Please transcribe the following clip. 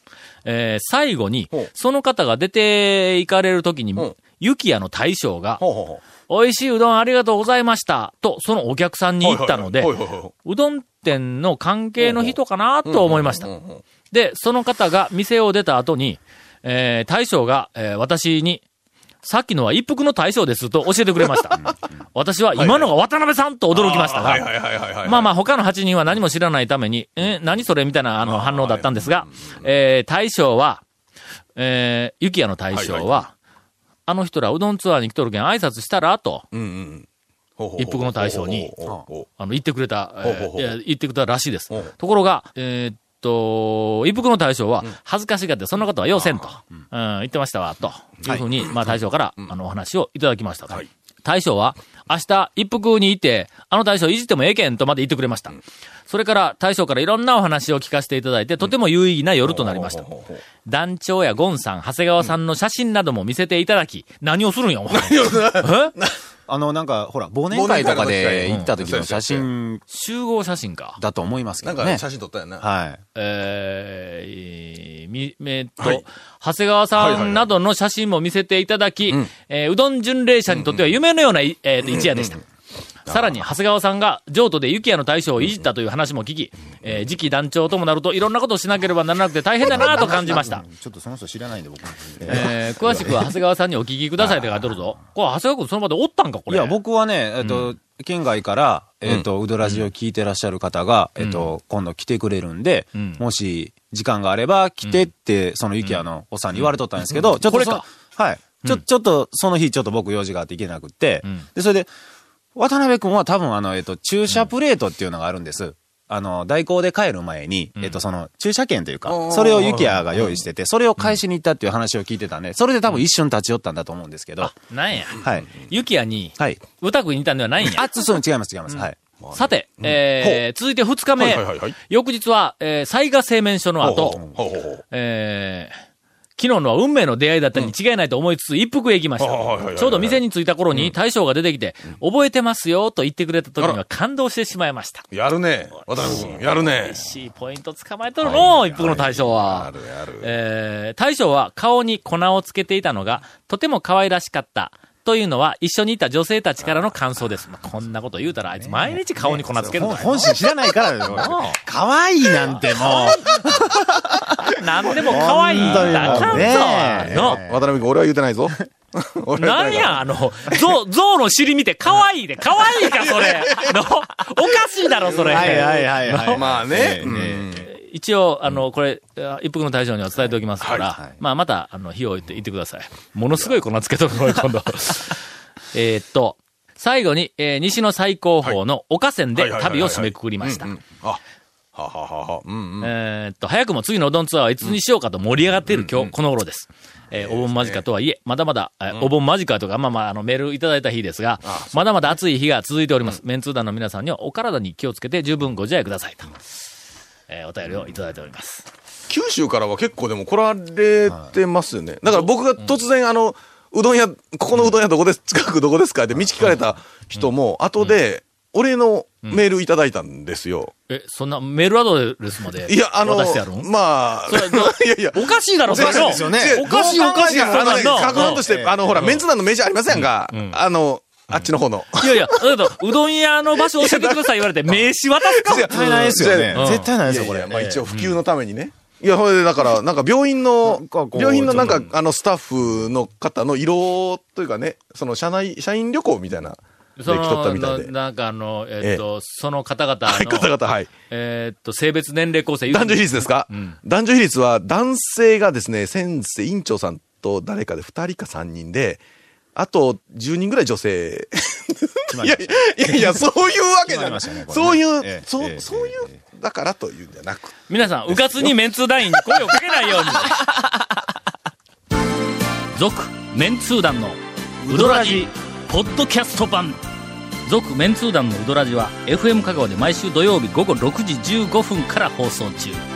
えー最後にその方が出て行かれる時にほう、ゆきやの大将が、ほうほうほう美味しいうどんありがとうございました、と、そのお客さんに言ったのでうどん店の関係の人かなと思いました。で、その方が店を出た後に、えー大将が、えー私に、さっきのは一服の大将ですと教えてくれました。私は今のが渡辺さんと驚きましたが。まあまあ他の8人は何も知らないために、えー何それみたいなあの反応だったんですが、えー大将は、えー、ゆきやの大将はいは、あの人らうどんツアーに来とるけん挨拶したらと、一服の大将に。あの、言ってくれた、言ってくれたらしいです。ところが、えーっと、一服の大将は、恥ずかしがって、そんなことは要せんと、うん、言ってましたわ、と。い。うふうに、まあ大将から、あの、お話をいただきましたと。はい。大将は、明日、一服に行って、あの大将いじってもええけんとまで言ってくれました。それから、大将からいろんなお話を聞かせていただいて、とても有意義な夜となりました。団長やゴンさん、長谷川さんの写真なども見せていただき、何をするんや、お前。え？あの、なんか、ほら、忘年会とかで行った時の写真集合写真か。だと思いますけどね。なんか写真撮ったよな。はい。えー、み、えっと、はい長谷川さんなどの写真も見せていただき、えーうどん巡礼者にとっては夢のような、いえーと一夜でした。さらに、長谷川さんが譲渡で雪屋の大将をいじったという話も聞き、えー次期団長ともなるといろんなことをしなければならなくて大変だなと感じました。ちょっとその人知らないんで、僕。えー詳しくは長谷川さんにお聞きくださいって書いてあるぞ。これ、長谷川君その場でおったんか、これ。いや、僕はね、えっと、県外から、えっと、うどらじを聞いてらっしゃる方が、えっと、今度来てくれるんでん、もし、時間があれば来てって、その雪屋のおっさんに言われとったんですけど、ちょっことれか。そ、はい。ちょ、ちょっと、その日、ちょっと僕用事があって行けなくってん、で、それで、渡辺君は多分、あの、えっと、駐車プレートっていうのがあるんです。あの、代行で帰る前に、えっと、その、駐車券というか、それを雪屋が用意してて、それを返しに行ったっていう話を聞いてたんで、それで多分一瞬立ち寄ったんだと思うんですけど、なんや。はい。雪屋に、はい。歌食いにいたんではないんや？あ、そう、違います、違います。はい。さて、えー続いて2日目、はいはいはいはい翌日は、えー、災害製麺所の後、ほうほうほうほうえー昨日のは運命の出会いだったに違いないと思いつつ、一服へ行きました。ちょうど店に着いた頃に大将が出てきて、覚えてますよと言ってくれた時には感動してしまいました。やるね。渡辺君、やるね。C ポイント捕まえとるの、一服の大将は。やるやる。えー大将は顔に粉をつけていたのが、とても可愛らしかった。というのは、一緒にいた女性たちからの感想です。まあこんなこと言うたら、あいつ毎日顔に粉つけるんだよ。本心知らないからだよ。可愛いなんてもう。なんでも可愛いんだ。あかんぞねえの渡辺君、俺は言うてないぞ。俺は言うてないぞなんや、あの、ゾウ、ゾウの尻見て可愛いで、可愛いか、それ。のおかしいだろ、それ。はいはいはいはい。まあね。一応、あの、これ、あ一服の大将には伝えておきますから、はいはいまあ、また、あの、火を置いて言ってください。ものすごい粉つけとるのよ、今度。えーっと、最後に、えー西の最高峰の岡線で旅を締めくくりましたはははは。うんうん。えーっと、早くも次のうどんツアーはいつにしようかと盛り上がっている今日、この頃です。えーお盆間近とはいえ、まだまだ、えーお盆間近とか、まあまあ、あの、メールいただいた日ですが、まだまだ暑い日が続いております。メンツー団の皆さんにはお体に気をつけて十分ご自愛くださいと。えーお便りをいただいております。九州からは結構でも来られてますよね。だから僕が突然あの、うどん屋、ここのうどん屋どこです、近くどこですかって道聞かれた人も、後で、俺のメールいただいたんですよ。え、そんなメールアドレスまでいや、あのまあ、いやいや、おかしいだろ、それの。ですよね。おかしいおかしい、その。格論として、あの、ほら、メンツ団のメジャーありませんが、あの、あっちの方の。いやいや、うどん屋の場所教えてください言われて、名刺渡すか？絶対ないですよねうん。絶対ないですよ、これ。まあ一応普及のためにね。いや、ほれで、だから、なんか病院の病院のなんかあの、スタッフの方の色というかね、その、社内、社員旅行みたいな。そ来とったみたいの、で。なんかあの、えっと、その方々はい、方の、々、はい。えっと、性別年齢構成。男女比率ですか、ん男女比率は男性がですね、先生、院長さんと誰かで2人か3人で、あと10人ぐらい女性。いやいやそういうわけじゃない。そういう、ええそう、ええそういう、だからというんじゃなく。皆さん、うかつにメンツー団員に声をかけないように。続、メンツー団のウドラジ、ポッドキャスト版。続、メンツー団のウドラジは、FM 香川で毎週土曜日午後6時15分から放送中。